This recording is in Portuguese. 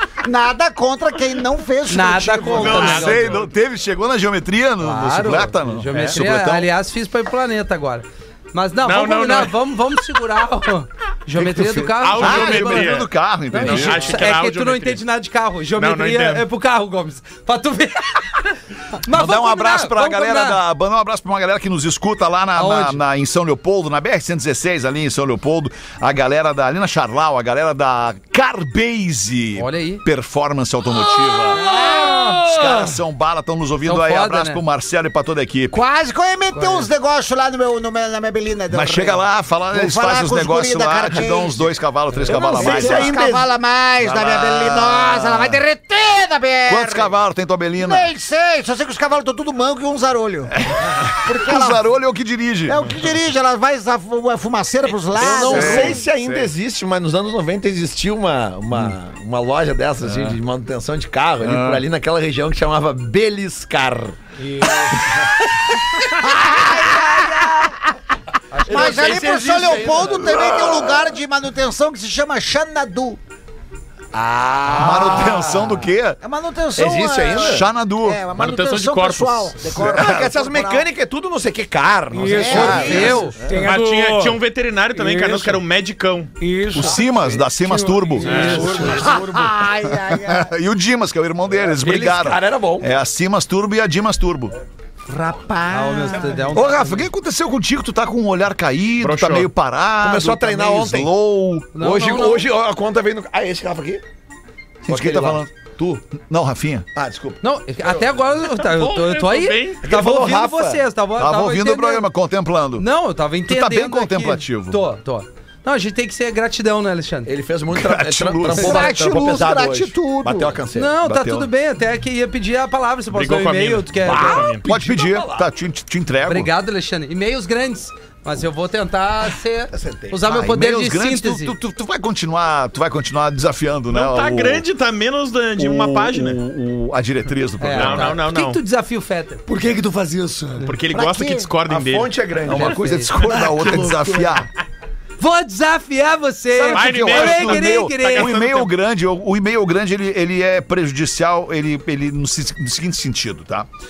Nada contra quem não fez Nada contigo. contra. Não Claro. sei, não teve, chegou na geometria no, no supleta, no Geometria, É, é supletão? aliás, fiz para o planeta agora. Mas não, Não, vamos, não, combinar, não. Vamos, vamos segurar o Geometria do carro. Ah, Ah, geometria. do carro, entendeu? Entendi. Acho que era é que tu não audiometria. entende nada de carro. Geometria Não, não entendo. é pro carro, Gomes. Pra tu ver. Mas Mandar um vamos abraço combinar, pra vamos galera combinar. da. Mandar um abraço pra uma galera que nos escuta lá na, na- Aonde? na- em São Leopoldo, na BR-116, ali em São Leopoldo. A galera da Alina Charlau, a galera da Carbase. Olha aí. Ah! Performance automotiva. Os caras são bala, estão nos ouvindo São aí. foda, abraço né? pro Marcelo e pra toda a equipe. Quase que eu ia meter uns negócios lá no meu, no meu- na minha né? belina. do Mas rei. chega lá, fala, Vou eles falar fazem os com os negócios guri da lá, te Carbase. dão uns dois cavalos, três cavalos a sei mais. se é né? ainda- Cavala mais na minha belinosa, ela vai derreter na BR. Quantos cavalos tem tua Belina? Nem sei, só sei que os cavalos estão tudo manco e um zarolho. Porque O ela Zarolho é o que dirige. é o que dirige, ela faz a fu- a fumaceira pros lados. Eu não né? sei se ainda existe, mas nos anos 90 existiu uma, uma, uma loja dessas É. assim, de manutenção de carro ali, por ali naquela região que chamava Beliscar. Mas Eu não sei ali se pro São existe ainda. Leopoldo também tem um lugar de manutenção que se chama Xanadu. Manutenção do quê? É manutenção. Existe é, ainda? Xanadu. É, uma Manutenção manutenção, de corpos. pessoal. De corpos. Porque essas mecânicas é tudo não sei o que, car, não sei o Isso, que. Ah, Eu? Tem a Mas do- tinha, tinha um veterinário também, Isso. Carlos, que era um medicão. Isso. O Simas, da Simas Turbo. Ai, ai, ai. E o Dimas, que é o irmão dele, eles brigaram. Beliscar era bom. É a Simas Turbo e a Dimas Turbo. Ah, ô, meu, tu dá um- Ô, Rafa, o que aconteceu contigo? Tu tá com o olhar caído, Broxou. tá meio parado. Começou a tá treinar meio ontem. Slow. Não, hoje, não, não. hoje a conta veio no. Ah, esse Rafa aqui? Gente, quem aquele tá lá. falando? Tu? Não, Rafinha. Ah, desculpa. Não, até agora eu, tá- eu tô, eu tô aí. bem. Eu tava falou ouvindo Rafa. vocês, tava, Tava, tava ouvindo entendendo. o programa, contemplando. Não, eu tava entendendo. tá bem aqui. contemplativo. Tô, tô. Não, a gente tem que ser gratidão, né, Alexandre? Ele fez muito tra- tra- Gratiluz. trampou, ba- trampou Gratiluz, pesado hoje. gratitude. Bateu a canseira. Não, tá é, bateu. tudo bem. Até que ia pedir a palavra. Você pode Brigou dar um com a e-mail, mina. tu quer. Brigou com a mina. Pode pedir, tá, te, te entrego. Obrigado, Alexandre. E-mails grandes. Mas eu vou tentar ser, usar meu Ah, poder e-mails de grandes, síntese. Tu, tu- tu vai continuar, tu vai continuar desafiando, né? Não tá o- grande, tá menos da- de uma o- página. o- o- a diretriz do É, programa. Não, não, não, Por que, não. que tu desafia o Feta? Por que que tu faz isso? Porque ele Pra gosta quê? que discordem A dele. fonte é grande. Uma coisa é discordar, a outra é desafiar. Vou desafiar você. Sabe o Vai que que eu no acho e-mail, do tá e-mail? gastando O e-mail grande, o, o e-mail grande, ele, ele é prejudicial, ele, ele no, se- no seguinte sentido, tá?